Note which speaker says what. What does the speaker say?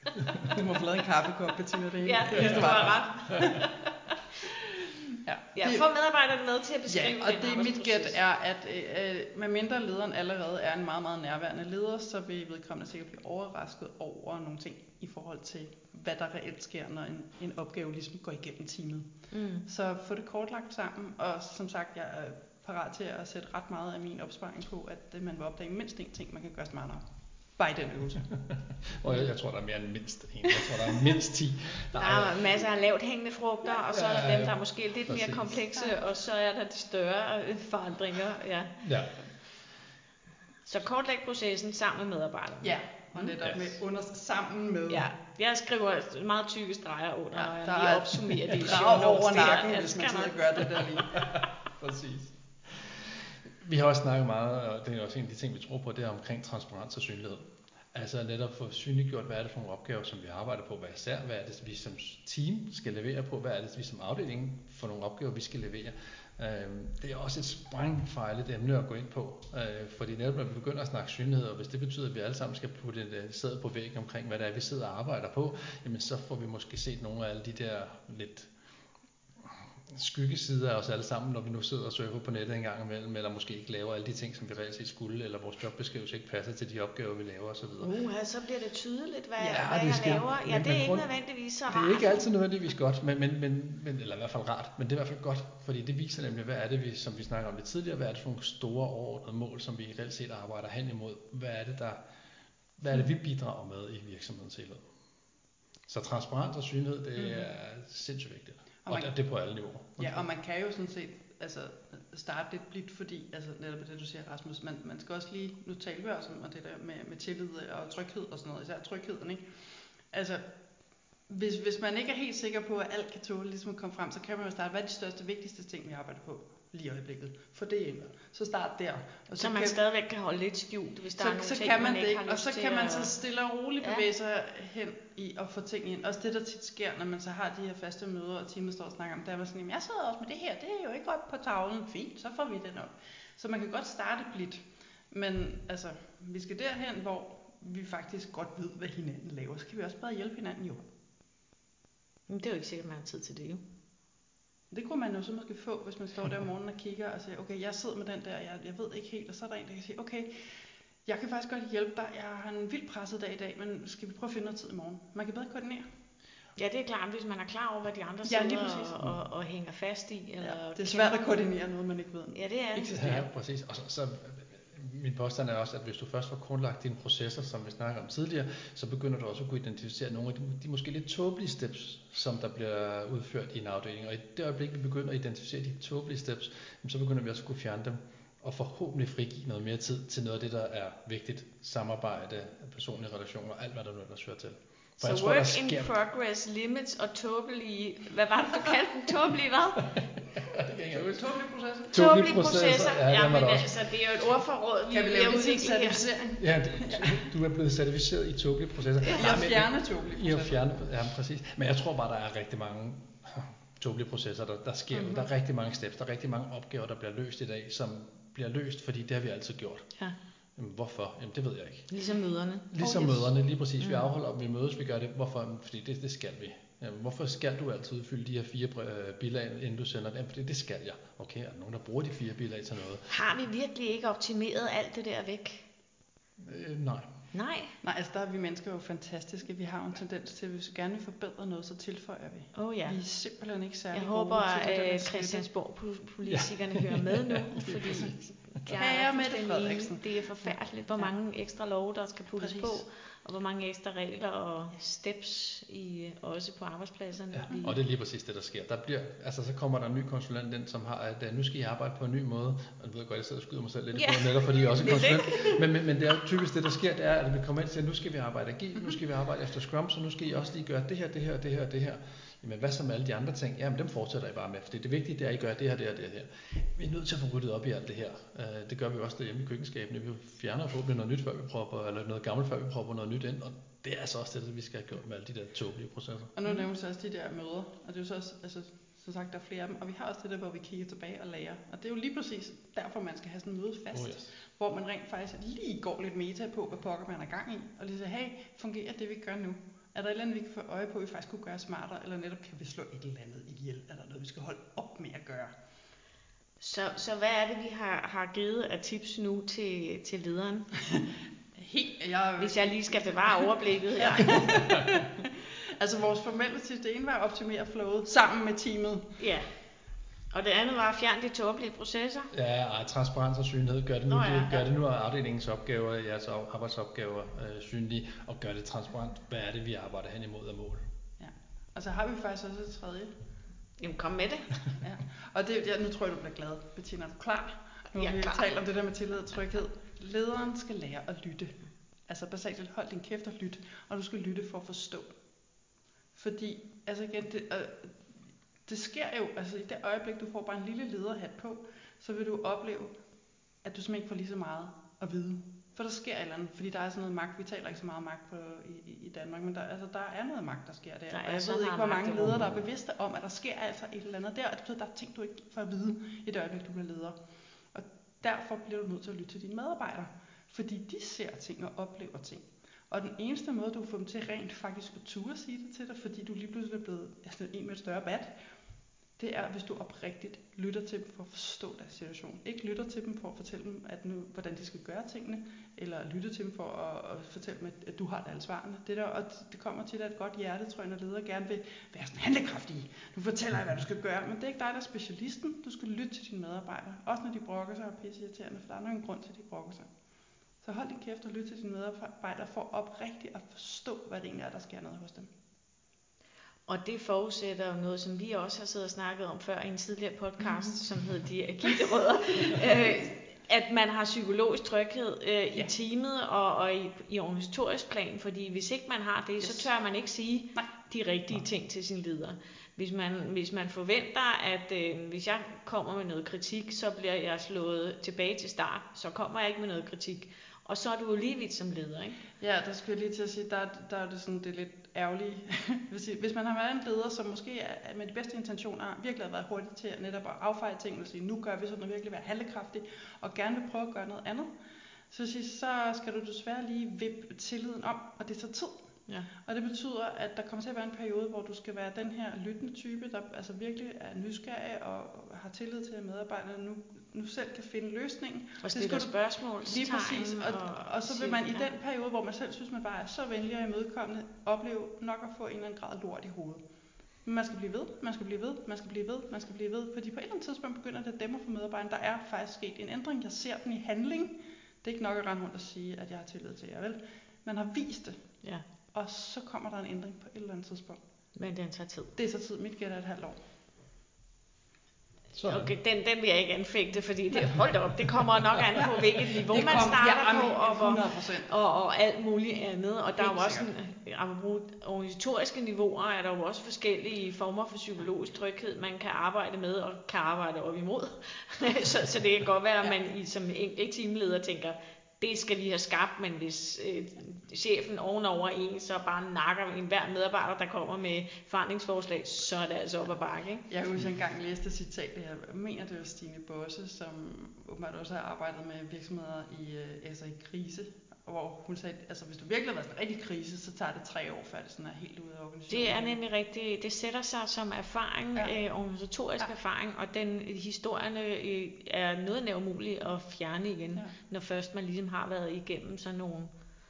Speaker 1: du må få lavet en kaffekop, Bettina, det er
Speaker 2: Ja, du har ret.
Speaker 1: Ja,
Speaker 2: Ja,
Speaker 1: det-
Speaker 2: få medarbejderne med til at beskrive
Speaker 1: Ja, og det mit gæt er, at øh, medmindre lederen allerede er en meget, meget nærværende leder, så vil vedkommende sikkert blive overrasket over nogle ting i forhold til, hvad der reelt sker, når en, en opgave ligesom går igennem teamet.
Speaker 2: Mm.
Speaker 1: Så få det kortlagt sammen, og som sagt, jeg er parat til at sætte ret meget af min opsparing på, at øh, man vil opdage mindst en ting, man kan gøre smartere. Bare i den øvelse.
Speaker 3: Og jeg, jeg tror, der er mere end mindst en. Jeg tror, der er mindst 10.
Speaker 2: Der er masser af lavt hængende frugter, og så er der
Speaker 3: Ja,
Speaker 2: dem, der er måske lidt mere
Speaker 3: præcis.
Speaker 2: komplekse, og så er der de større øh, forandringer. Ja.
Speaker 3: Ja.
Speaker 2: Så kortlæg processen sammen med medarbejderne.
Speaker 1: Ja, og netop
Speaker 3: Yes.
Speaker 1: med under sammen med.
Speaker 2: Ja, jeg skriver meget tykke streger under,
Speaker 1: Ja,
Speaker 2: når jeg
Speaker 1: der
Speaker 2: lige
Speaker 1: er
Speaker 2: opsummerer det i show
Speaker 1: over
Speaker 2: der.
Speaker 1: nakken, hvis man
Speaker 2: skal
Speaker 1: sidder
Speaker 2: nok-
Speaker 1: og gør det der lige.
Speaker 3: Præcis. Vi har også snakket meget, og det er også en af de ting, vi tror på, det er omkring transparens og synlighed. Altså netop få synliggjort, hvad er det for nogle opgaver, som vi arbejder på, hvad især, hvad er det, vi som team skal levere på, hvad er det, vi som afdeling for nogle opgaver, vi skal levere. Øhm, det er også et sprængfejlet emne at gå ind på, øh, fordi netop når vi begynder at snakke synlighed, og hvis det betyder, at vi alle sammen skal putte et øh, sæde på væggen omkring, hvad det er, vi sidder og arbejder på, jamen så får vi måske set nogle af alle de der lidt skyggesider af os alle sammen, når vi nu sidder og surfer på nettet en gang imellem, eller måske ikke laver alle de ting, som vi reelt set skulle, eller vores jobbeskrivelse ikke passer til de opgaver, vi laver osv.
Speaker 2: Uh, så bliver det tydeligt, hvad,
Speaker 3: Ja,
Speaker 2: hvad
Speaker 3: det
Speaker 2: jeg
Speaker 3: skal-
Speaker 2: laver. Ja,
Speaker 3: men-
Speaker 2: det er ikke nødvendigvis så
Speaker 3: Det
Speaker 2: rart.
Speaker 3: er ikke altid nødvendigvis godt, men, men, men, men, eller i hvert fald rart, men det er i hvert fald godt, fordi det viser nemlig, hvad er det, vi, som vi snakker om lidt tidligere, hvad er det for nogle store overordnede mål, som vi reelt set arbejder hen imod, hvad er det, der, hvad er det, vi bidrager med i virksomhedens helhed. Så transparens og synlighed, det
Speaker 1: Mhm.
Speaker 3: er sindssygt vigtigt,
Speaker 1: Og
Speaker 3: og
Speaker 1: man-
Speaker 3: det er på alle niveauer.
Speaker 1: Ja, og man kan jo sådan set altså, starte lidt blidt, fordi altså, netop det, du siger, Rasmus, man, man skal også lige, nu taler vi også om og det der med, med tillid og tryghed og sådan noget, især trygheden, ikke? Altså, hvis, hvis man ikke er helt sikker på, at alt kan tåle ligesom at komme frem, så kan man jo starte, hvad er de største, vigtigste ting, vi arbejder på lige i øjeblikket? For det ind. Så start der. Og
Speaker 2: Så man
Speaker 1: kan,
Speaker 2: stadigvæk kan holde lidt skjult, hvis der er
Speaker 1: så,
Speaker 2: nogle
Speaker 1: så
Speaker 2: ting,
Speaker 1: kan man
Speaker 2: man
Speaker 1: det
Speaker 2: ikke
Speaker 1: og så kan man
Speaker 2: at-
Speaker 1: så stille og roligt
Speaker 2: Ja.
Speaker 1: bevæge sig hen i at få ting ind. Også det, der tit sker, når man så har de her faste møder, og teamet står og snakker om, der er man sådan, "Jamen, jeg sidder også med det her, det er jo ikke op på tavlen. Fint, så får vi den op. Så man kan godt starte blidt, men altså, vi skal derhen, hvor vi faktisk godt ved, hvad hinanden laver. Så kan vi også bare hjælpe hinanden jo.
Speaker 2: Men det er jo ikke sikkert, man har tid til det, jo.
Speaker 1: Det kunne man jo så måske få, hvis man står der om morgenen og kigger og siger, okay, jeg sidder med den der, jeg, jeg ved ikke helt, og så er der en, der kan sige, okay, jeg kan faktisk godt hjælpe dig, jeg har en vildt presset dag i dag, men skal vi prøve at finde noget tid i morgen? Man kan bedre koordinere.
Speaker 2: Ja, det er klart, hvis man er klar over, hvad de andre
Speaker 1: Ja,
Speaker 2: sidder og, og, og hænger fast i. Eller
Speaker 1: Ja, det er svært at koordinere noget, man ikke ved.
Speaker 2: Ja, det er det.
Speaker 3: Ja, præcis. Og så, så min påstand er også, at hvis du først får grundlagt dine processer, som vi snakker om tidligere, så begynder du også at kunne identificere nogle af de, de måske lidt tåbelige steps, som der bliver udført i en afdeling. Og i det øjeblik, vi begynder at identificere de tåbelige steps, så begynder vi også at kunne fjerne dem og forhåbentlig frigive noget mere tid til noget af det, der er vigtigt. Samarbejde, personlige relationer, alt hvad der nu ellers hører til. For jeg
Speaker 2: Så
Speaker 3: tror,
Speaker 2: work
Speaker 3: der
Speaker 2: in
Speaker 3: sker...
Speaker 2: progress, limits og tåbelige... Hvad var det, du kaldte den? Tåbelige hvad?
Speaker 1: Tåbelige processer.
Speaker 3: Tåbelige processer, ja, der også.
Speaker 2: altså, det er jo et ordforråd, vi
Speaker 1: Kan vi
Speaker 2: er
Speaker 1: lave en certificering?
Speaker 3: Ja, du, du er blevet certificeret i tåbelige processer.
Speaker 1: I at
Speaker 3: men-
Speaker 1: fjerne tåbelige
Speaker 3: I at
Speaker 1: processer.
Speaker 3: fjerne, ja, præcis. Men jeg tror bare, der er rigtig mange tåbelige processer, der, der sker.
Speaker 2: Mhm.
Speaker 3: Mm-hmm. Der er rigtig mange steps, der er rigtig mange opgaver, der bliver løst i dag, som bliver løst, fordi det har vi altid gjort.
Speaker 2: Ja.
Speaker 3: Jamen, hvorfor? Jamen, det ved jeg ikke.
Speaker 2: Ligesom møderne.
Speaker 3: Ligesom
Speaker 1: Oh, yes.
Speaker 3: møderne, lige præcis. Mm. Vi afholder dem, vi mødes, vi gør det. Hvorfor? Jamen, Fordi det, det skal vi. Jamen, hvorfor skal du altid udfylde de her fire øh, bilag, inden du sender dem? Fordi det skal jeg. Okay, er der nogen, der bruger de fire bilag til noget?
Speaker 2: Har vi virkelig ikke optimeret alt det der væk?
Speaker 3: Øh, nej.
Speaker 2: Nej.
Speaker 1: Nej, altså der er vi mennesker jo fantastiske. Vi har jo en tendens til, at hvis vi gerne vil forbedre noget, så tilføjer vi.
Speaker 2: Oh ja.
Speaker 1: Vi er simpelthen ikke særlig
Speaker 2: Jeg
Speaker 1: gode
Speaker 2: håber,
Speaker 1: til det der
Speaker 2: at
Speaker 1: slette.
Speaker 2: Christiansborg-politikerne hører med nu, fordi
Speaker 1: Kære
Speaker 2: er
Speaker 1: Mette Frederiksen.
Speaker 2: Det er forfærdeligt, hvor mange ekstra love, der skal puttes
Speaker 1: Præcis.
Speaker 2: på, og hvor mange ekstra regler og steps i, også på arbejdspladserne.
Speaker 3: Ja,
Speaker 2: Vi-
Speaker 3: og det er lige præcis det, der sker. Der bliver, altså, så kommer der en ny konsulent ind, som har, at øh, nu skal I arbejde på en ny måde. Og du ved godt, jeg sidder og skyder mig selv lidt i
Speaker 2: Ja.
Speaker 3: foden, netop fordi jeg også er konsulent. Men, men, men det er typisk det, der sker, det er, at vi kommer ind og siger, nu skal vi arbejde agilt, nu skal vi arbejde efter Scrum, så nu skal I også lige gøre det her, det her, det her, det her. Jamen hvad så med alle de andre ting? Jamen dem fortsætter I bare med, for det vigtige det er, at I gør det her, det her, det her. Vi er nødt til at få ryddet op i alt det her. Øh, Det gør vi jo også derhjemme i køkkenskabene. Vi fjerner forhåbentlig noget nyt, før vi propper, eller noget gammelt, før vi propper noget nyt ind. Og det er altså også det, vi skal have gjort med alle de der tåbelige processer.
Speaker 1: Og nu nævner du så også de der møder, og det er jo så også, altså, som sagt, der er flere af dem, og vi har også det der, hvor vi kigger tilbage og lærer. Og det er jo lige præcis derfor, man skal have sådan møde fast,
Speaker 3: Oh, yes.
Speaker 1: hvor man rent faktisk lige går lidt meta på, hvad pokker man er gang i, og lige siger, hey, fungerer det, vi gør nu? Er der et eller andet, vi kan få øje på, vi faktisk kunne gøre smartere, eller netop kan vi slå et eller andet ihjel? Er der noget, vi skal holde op med at gøre?
Speaker 2: Så, så hvad er det, vi har, har givet af tips nu til, til lederen?
Speaker 1: Helt, jeg,
Speaker 2: Hvis jeg lige skal bevare overblikket her.
Speaker 1: altså vores formelle tips, det ene var at optimere flowet sammen med teamet.
Speaker 2: Ja. Og det andet var at fjerne de tåbelige processer.
Speaker 3: Ja, og transparens og synlighed. Gør det nu,
Speaker 2: Nå ja,
Speaker 3: gør
Speaker 2: ja.
Speaker 3: det nu af afdelingens opgaver, jeres arbejdsopgaver øh, synlige, og gør det transparent. Hvad er det, vi arbejder hen imod af mål?
Speaker 1: Og så har vi faktisk også et tredje.
Speaker 2: Jamen kom med det.
Speaker 1: Ja. Og det, ja, nu tror jeg, du bliver glad. Bettina, er du klar? Nu har vi
Speaker 2: klar.
Speaker 1: talt om det der med tillid og tryghed. Lederen skal lære at lytte. Altså basalt set, hold din kæft og lyt. Og du skal lytte for at forstå. Fordi, altså igen, det, øh, det sker jo, altså i det øjeblik, du får bare en lille lederhat på, så vil du opleve, at du simpelthen ikke får lige så meget at vide. For der sker et eller andet, fordi der er sådan noget magt, vi taler ikke så meget om magt på, i, i- Danmark, men der, altså, der er noget magt, der sker der.
Speaker 2: Der er
Speaker 1: og jeg ved ikke, hvor mange ledere, der er bevidste om, at der sker altså et eller andet der, og det betyder, at der er ting, du ikke får at vide i det øjeblik, du bliver leder. Og derfor bliver du nødt til at lytte til dine medarbejdere, fordi de ser ting og oplever ting. Og den eneste måde, du kan få dem til rent faktisk at ture sige det til dig, fordi du lige pludselig er blevet altså en med et større bat, det er, hvis du oprigtigt lytter til dem for at forstå deres situation. Ikke lytter til dem for at fortælle dem, at nu, hvordan de skal gøre tingene, eller lytte til dem for at, at fortælle dem, at, at du har det svarene. Det, der, og det kommer til at et godt hjerte, tror jeg, når ledere gerne vil være sådan handlekraftige. Du fortæller jeg, hvad du skal gøre, men det er ikke dig, der er specialisten. Du skal lytte til dine medarbejdere. Også når de brokker sig og er pisseirriterende, for der er nok en grund til, at de brokker sig. Så hold din kæft og lyt til dine medarbejdere for oprigtigt at forstå, hvad det egentlig er, der sker noget hos dem.
Speaker 2: Og det forudsætter jo noget, som vi også har siddet og snakket om før i en tidligere podcast, mm. som hed De Agile Rødder. øh, at man har psykologisk tryghed øh, ja. I teamet og, og i, i organisatorisk plan, fordi hvis ikke man har det, yes. så tør man ikke sige
Speaker 1: Nej.
Speaker 2: de rigtige ting til sin leder. Hvis man, hvis man forventer, at øh, hvis jeg kommer med noget kritik, så bliver jeg slået tilbage til start, så kommer jeg ikke med noget kritik. Og så er du jo lige vidt som leder, ikke?
Speaker 1: Ja, der skulle jeg lige til at sige, der, der er det sådan, det er lidt ærgerlige. Hvis man har været en leder, som måske er med de bedste intentioner virkelig har været hurtig til at netop at affeje ting og sige, nu gør vi sådan og virkelig være handlekraftig, og gerne vil prøve at gøre noget andet, så, sige, så skal du desværre lige vippe tilliden om, og det tager tid.
Speaker 2: Ja.
Speaker 1: Og det betyder, at der kommer til at være en periode, hvor du skal være den her lyttende type, der altså virkelig er nysgerrig og har tillid til, at medarbejderne nu, nu selv kan finde løsningen.
Speaker 2: Og
Speaker 1: skal du-
Speaker 2: spørgsmål.
Speaker 1: Lige præcis, og, og, og så vil man i den periode, hvor man selv synes, man bare er så venlig og imødekommende, opleve nok at få en eller anden grad lort i hovedet. Men man skal blive ved, man skal blive ved, man skal blive ved, man skal blive ved, fordi på et eller andet tidspunkt begynder det at dæmme for medarbejderen. Der er faktisk sket en ændring, jeg ser den i handling. Det er ikke nok at rende rundt og sige, at jeg har tillid til jer, vel? Man har vist det,
Speaker 2: Ja,
Speaker 1: og så kommer der en ændring på et eller andet tidspunkt.
Speaker 2: men den tager tid.
Speaker 1: Det er så tid, mit gæt er et halvt år.
Speaker 2: Okay, den, den vil jeg ikke anfægte, fordi det, hold da op, det kommer nok an på, hvilket niveau
Speaker 1: Det
Speaker 2: man
Speaker 1: kom-
Speaker 2: starter
Speaker 1: ja,
Speaker 2: på, og, hvor,
Speaker 1: 100 procent.
Speaker 2: og, og alt muligt andet. Og der er jo
Speaker 1: Helt
Speaker 2: også en, organisatoriske niveauer, er der jo også forskellige former for psykologisk tryghed, man kan arbejde med og kan arbejde op imod. så, så det kan godt være, at man i, som enkelt teamleder tænker, det skal vi have skabt, men hvis øh, chefen ovenover en så bare nakker en hver medarbejder, der kommer med forandringsforslag, så er det altså op ad bakke. Ikke?
Speaker 1: Jeg husker engang læste et citat, jeg mener det var Stine Bosse, som åbenbart også har arbejdet med virksomheder i, øh, altså i krise, hvor hun sagde, altså hvis du virkelig har været sådan en rigtig krise, så tager det tre år, før det sådan er helt ude af organisationen.
Speaker 2: Det er nemlig rigtigt. Det sætter sig som erfaring,
Speaker 1: Ja.
Speaker 2: øh, organisatorisk
Speaker 1: Ja.
Speaker 2: erfaring, og den historierne øh, er noget nær umuligt at fjerne igen,
Speaker 1: Ja.
Speaker 2: når først man ligesom har været igennem sådan nogle